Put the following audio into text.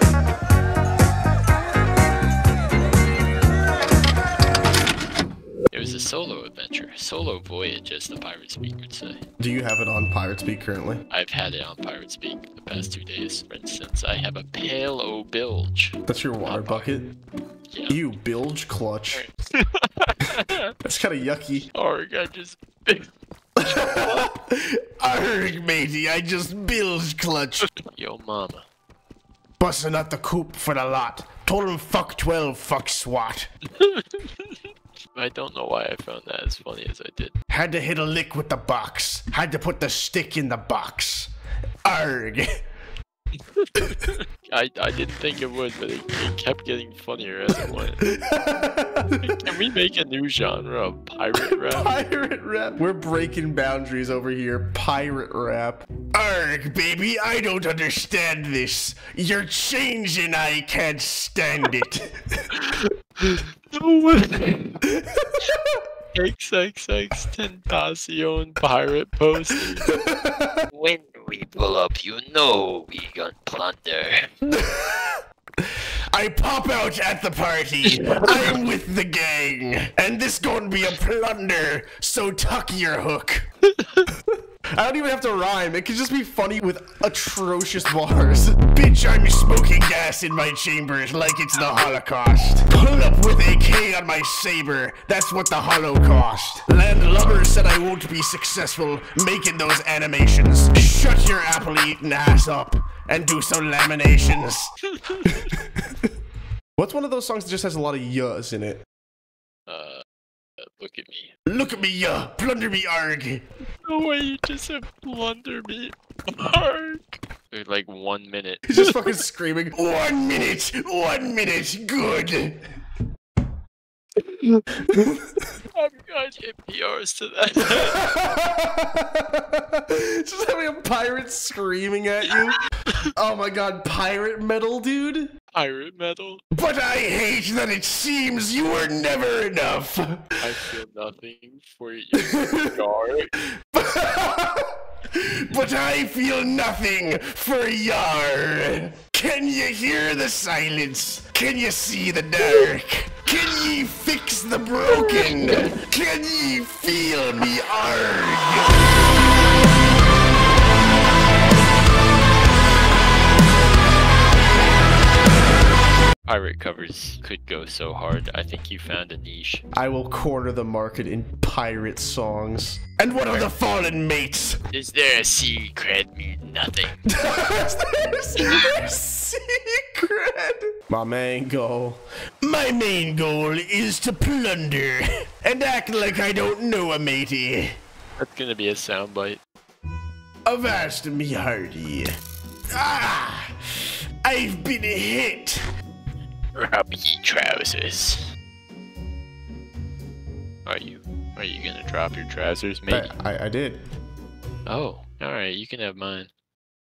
It was a solo adventure, solo voyage, as the pirate speak would say. Do you have it on Pirate Speak currently? I've had it on Pirate Speak the past two days. For instance, I have a pale o bilge. That's your water bucket? Yeah. You bilge clutch. That's kind of yucky. Arg, I just Arg, matey, I just bilge clutch. Yo, mama. Busting out the coop for the lot. Told him fuck 12, fuck SWAT. I don't know why I found that as funny as I did. Had to hit a lick with the box. Had to put the stick in the box. Arg. I, I didn't think it would, but it, it kept getting funnier as it went. Can we make a new genre of pirate rap? Pirate rap. We're breaking boundaries over here. Pirate rap. Arg, baby, I don't understand this. You're changing, I can't stand it. No way! XXX Tentacion pirate posters. when we pull up, you know we gon' plunder. I pop out at the party. I'm with the gang. And this gonna be a plunder, so tuck your hook. I don't even have to rhyme. It could just be funny with atrocious bars. Bitch, I'm smoking gas in my chambers like it's the Holocaust. Pull up with AK on my saber. That's what the Holocaust. Landlubber said I won't be successful making those animations. Shut your apple eating ass up and do some laminations. What's one of those songs that just has a lot of yuhs in it? Uh, look at me. Look at me, yuh! Plunder me, arg! No way, you just said plunder me. Arg. For like one minute. He's just fucking screaming. One minute! One minute! Good! Oh I'm gonna get PRs to that. just having a pirate screaming at you. Oh my god, pirate metal, dude? pirate metal. But I hate that it seems you were never enough. I feel nothing for you, Gar. but I feel nothing for Yar. Can you hear the silence? Can you see the dark? Can ye fix the broken? Can ye feel me arg? Pirate covers could go so hard. I think you found a niche. I will corner the market in pirate songs. And what are the fallen mates? Is there a secret? Mean nothing. There's secret. My main goal. My main goal is to plunder and act like I don't know a matey. That's gonna be a soundbite. Avast me hearty. Ah! I've been hit. Rub ye trousers. Are you? Are you gonna drop your trousers, maybe? I, I, I did. Oh, all right. You can have mine.